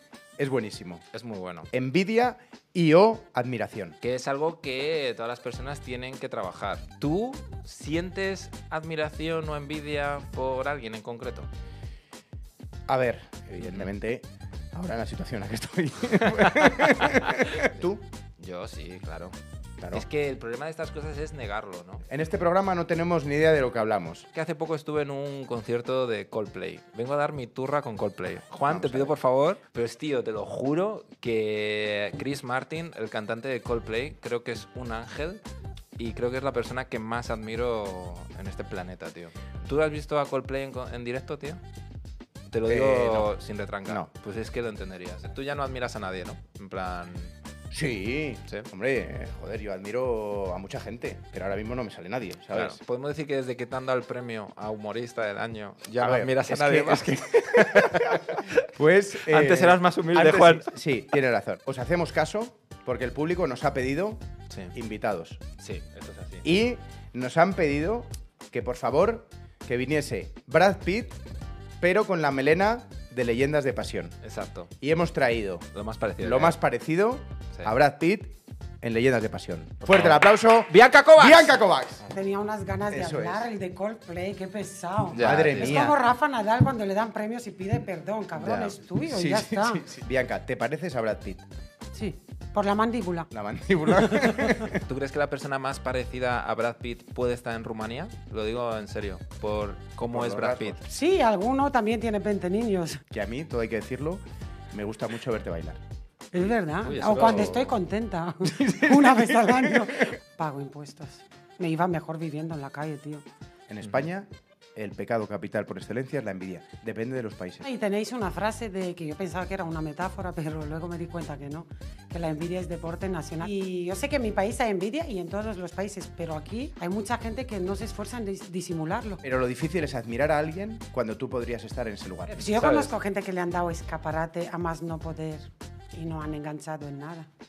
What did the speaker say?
es buenísimo. Es muy bueno. Envidia y o admiración. Que es algo que todas las personas tienen que trabajar. ¿Tú sientes admiración o envidia por alguien en concreto? A ver, evidentemente, ahora en la situación en la que estoy. ¿Tú? Yo sí, claro. Claro. Es que el problema de estas cosas es negarlo, ¿no? En este programa no tenemos ni idea de lo que hablamos. Que hace poco estuve en un concierto de Coldplay. Vengo a dar mi turra con Coldplay. Juan, Vamos te a pido ver. por favor. Pero es tío, te lo juro que Chris Martin, el cantante de Coldplay, creo que es un ángel y creo que es la persona que más admiro en este planeta, tío. ¿Tú has visto a Coldplay en, co- en directo, tío? Te lo Eh, digo sin retranca. No. Pues es que lo entenderías. Tú ya no admiras a nadie, ¿no? En plan. Sí, Sí. hombre, eh, joder, yo admiro a mucha gente, pero ahora mismo no me sale nadie, Claro, ¿sabes? podemos decir que desde que te han dado el premio a humorista del año, ya A no ver, admiras a es nadie que- más. es Pues. eh, Antes eras más humilde, antes Juan. Sí, sí, tiene razón. Os hacemos caso porque el público nos ha pedido Sí. invitados. Sí, esto es así. Y nos han pedido que por favor que viniese Brad Pitt, pero con la melena de leyendas de pasión. Exacto. Y hemos traído Lo más parecido. lo ¿eh? más parecido Sí. a Brad Pitt en leyendas de pasión. Fuerte el aplauso. ¡Bianca Kovacs! Bianca Kovacs. Tenía unas ganas de Eso hablar, es. el de Coldplay, qué pesado. Ya, Madre tío. es mía. como Rafa Nadal cuando le dan premios y pide perdón, cabrón, Ya. es tuyo Sí, y ya sí, está. sí, sí. Bianca, ¿te pareces a Brad Pitt? Sí, por la mandíbula. La mandíbula. ¿Tú crees que la persona más parecida a Brad Pitt puede estar en Rumanía? Lo digo en serio, por cómo Por es los Brad Pitt. rasgos. Sí, alguno también tiene 20 niños. que a mí, todo hay que decirlo, me gusta mucho verte bailar. Es verdad. Uy, eso- o cuando estoy contenta, una vez al año. Pago impuestos. Me iba mejor viviendo en la calle, tío. Mm. En España, el pecado capital por excelencia es la envidia. Depende de los países. Y tenéis una frase de que yo pensaba que era una metáfora, pero luego me di cuenta que no, que la envidia es deporte nacional. Y yo sé que en mi país hay envidia y en todos los países, pero aquí hay mucha gente que no se esfuerza en dis- disimularlo. Pero lo difícil es admirar a alguien cuando tú podrías estar en ese lugar. Si Pues yo ¿Sabes? conozco gente que le han dado escaparate a más no poder y no han enganchado en nada.